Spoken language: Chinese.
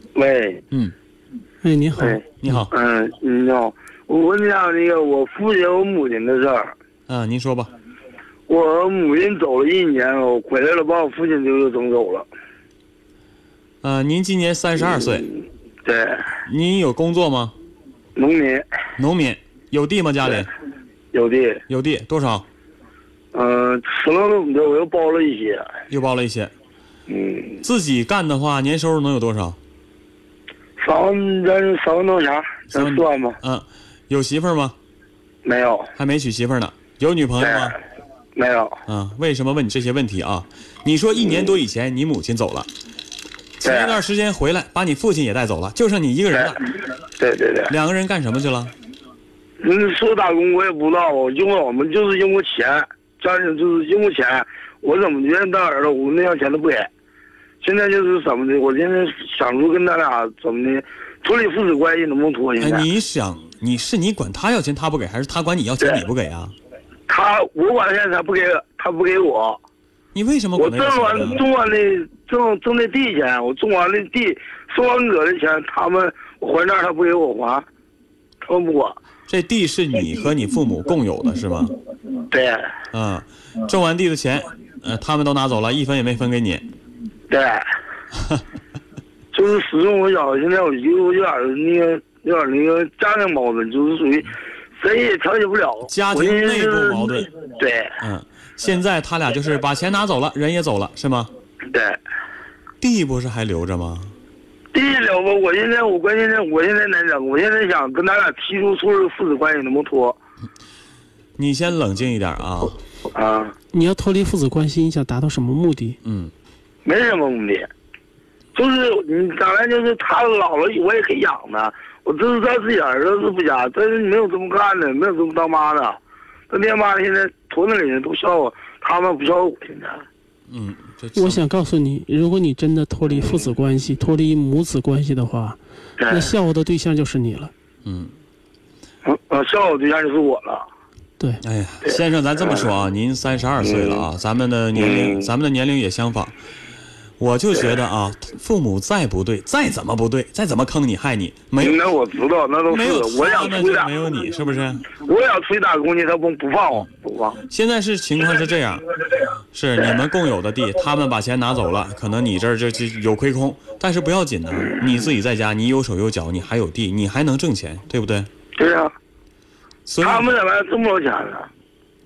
喂嗯，哎，你好，喂，你好，嗯，你好，我问一下那个我父亲我母亲的事儿。嗯、您说吧。我母亲走了一年，我回来了，把我父亲就又整走了。呃，您今年三十二岁，对，您有工作吗？农民农民，有地吗？家里有地，有地，多少？嗯、除了我们这我又包了一些，又包了一些。嗯，自己干的话，年收入能有多少？三万咱三万多钱，三咱万算吧，嗯、有媳妇儿吗？没有，还没娶媳妇儿呢。有女朋友吗？没有，啊，为什么问你这些问题啊？你说一年多以前你母亲走了，前一段时间回来把你父亲也带走了，就剩你一个人了。哎对对对，两个人干什么去了？嗯，说打工我也不知道，因为我们就是因为钱，家里就是因为钱，我怎么就让大儿子，我那要钱都不给。现在就是怎么的，我现在想着跟咱俩怎么的处理父子关系能不能脱现哎在，你想，你是你管他要钱他不给，还是他管你要钱对你不给啊？他我管他钱，他不给他不给我，你为什么我管他挣要完钱呢？种完的挣挣的地钱，我种完的地收完哥的钱，他们我还那儿他不给我还，他们不管。这地是你和你父母共有的，是吗？对嗯，种完地的钱，呃，他们都拿走了，一分也没分给你。 对，就是始终我想，现在我就有点儿那个有点儿那个家庭矛盾，就是属于谁也调解不了，家我庭现在内就部是矛盾。对嗯，现在他俩就是把钱拿走了，人也走了，是吗？对，地不是还留着吗？第一了吧，我现在我关键是我现在难整，我现在想跟咱俩提出处理父子关系能不能脱你先冷静一点啊。啊？你要脱离父子关系，你想达到什么目的？嗯，没什么目的，就是你当然就是他老了，我也可以养他。我这是他自己儿子是不假，但是没有这么干的，没有这么当妈的。他爹妈现在屯子里人都笑话，他们不笑话我现在。嗯，这我想告诉你，如果你真的脱离父子关系、脱离母子关系的话，那对，笑话的对象就是你了。嗯，嗯呃，笑话我对象就是我了。对，哎呀，先生，咱这么说啊，您三十二岁了啊，咱们的年龄，嗯咱们的年龄也相仿。我就觉得啊，父母再不对，再怎么不对，再怎么坑你害你，没有那我知道，那都没是有我他想们出去就打没，有你，是不是？我想出去打工去，他不不放我，不放。现在是情况是这样，是你们共有的地，他们把钱拿走了，可能你这儿就就有亏空，但是不要紧的，你自己在家，你有手有脚，你还有地，你还能挣钱，对不对？对呀、啊，所以他们在外挣不着钱了。